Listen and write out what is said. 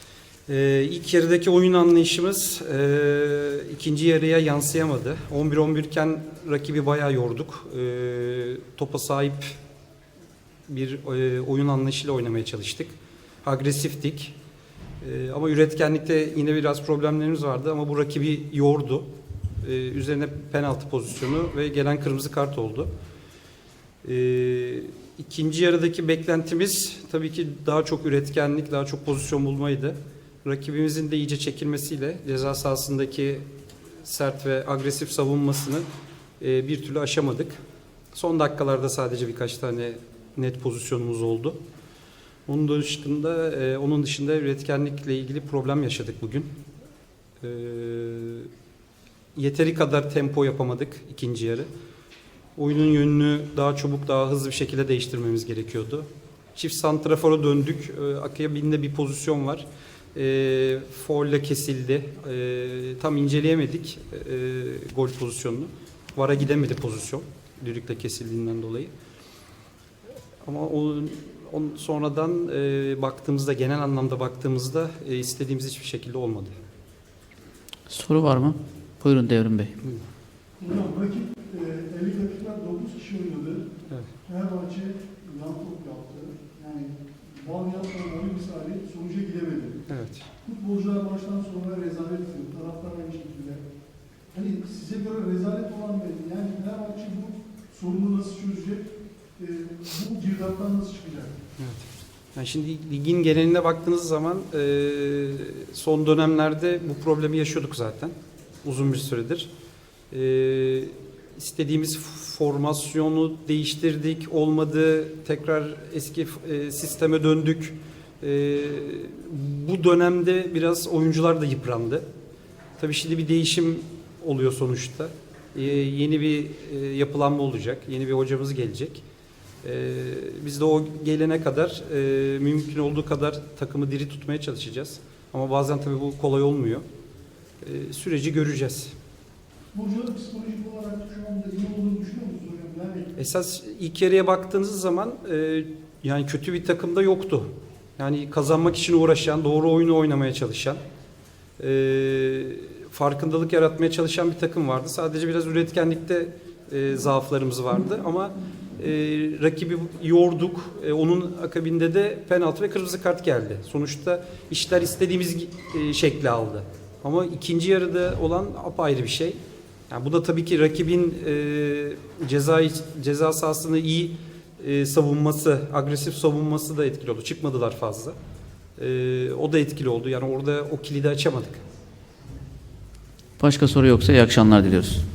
Ee, ilk yarıdaki oyun anlayışımız e, ikinci yarıya yansıyamadı. 11-11 iken rakibi bayağı yorduk. Ee, topa sahip bir e, oyun anlayışıyla oynamaya çalıştık. Agresiftik. Ee, ama üretkenlikte yine biraz problemlerimiz vardı ama bu rakibi yordu. Ee, üzerine penaltı pozisyonu ve gelen kırmızı kart oldu. Ee, ikinci yarıdaki beklentimiz tabii ki daha çok üretkenlik, daha çok pozisyon bulmaydı. Rakibimizin de iyice çekilmesiyle ceza sahasındaki sert ve agresif savunmasını e, bir türlü aşamadık. Son dakikalarda sadece birkaç tane net pozisyonumuz oldu. Onun dışında, e, onun dışında üretkenlikle ilgili problem yaşadık bugün. Ee, yeteri kadar tempo yapamadık ikinci yarı. Oyunun yönünü daha çabuk, daha hızlı bir şekilde değiştirmemiz gerekiyordu. Çift santrafora döndük. Ee, Akabinde bir pozisyon var. E, Foul'le kesildi. Ee, tam inceleyemedik e, gol pozisyonunu. Vara gidemedi pozisyon. Düdükle kesildiğinden dolayı. Ama onun, onun sonradan e, baktığımızda, genel anlamda baktığımızda e, istediğimiz hiçbir şekilde olmadı. Soru var mı? Buyurun Devrim Bey. Hocam rakip e, 50 dakika 9 kişi oynadı. Evet. Fenerbahçe yan top yaptı. Yani bal yapmadan oyun misali sonuca gidemedi. Evet. Futbolcular baştan sona rezalet ediyor. Taraftar aynı şekilde. Hani size göre rezalet olan ne? Yani Fenerbahçe bu sorunu nasıl çözecek? E, bu girdaptan nasıl çıkacak? Evet. Yani şimdi ligin geneline baktığınız zaman e, son dönemlerde bu problemi yaşıyorduk zaten uzun bir süredir. E, istediğimiz formasyonu değiştirdik, olmadı, tekrar eski e, sisteme döndük. E, bu dönemde biraz oyuncular da yıprandı. Tabii şimdi bir değişim oluyor sonuçta. E, yeni bir e, yapılanma olacak, yeni bir hocamız gelecek. Ee, biz de o gelene kadar e, mümkün olduğu kadar takımı diri tutmaya çalışacağız. Ama bazen tabii bu kolay olmuyor. Ee, süreci göreceğiz. Futbolcuların psikolojik olarak şu anda iyi olduğunu düşünüyor musunuz hocam? Yani Esas ilk yarıya baktığınız zaman e, yani kötü bir takımda yoktu. Yani kazanmak için uğraşan, doğru oyunu oynamaya çalışan, e, farkındalık yaratmaya çalışan bir takım vardı. Sadece biraz üretkenlikte e, zaaflarımız vardı ama e, rakibi yorduk. E, onun akabinde de penaltı ve kırmızı kart geldi. Sonuçta işler istediğimiz e, şekli aldı. Ama ikinci yarıda olan apayrı bir şey. Yani bu da tabii ki rakibin e, ceza ceza sahasını iyi e, savunması, agresif savunması da etkili oldu. Çıkmadılar fazla. E, o da etkili oldu. Yani orada o kilidi açamadık. Başka soru yoksa iyi akşamlar diliyoruz.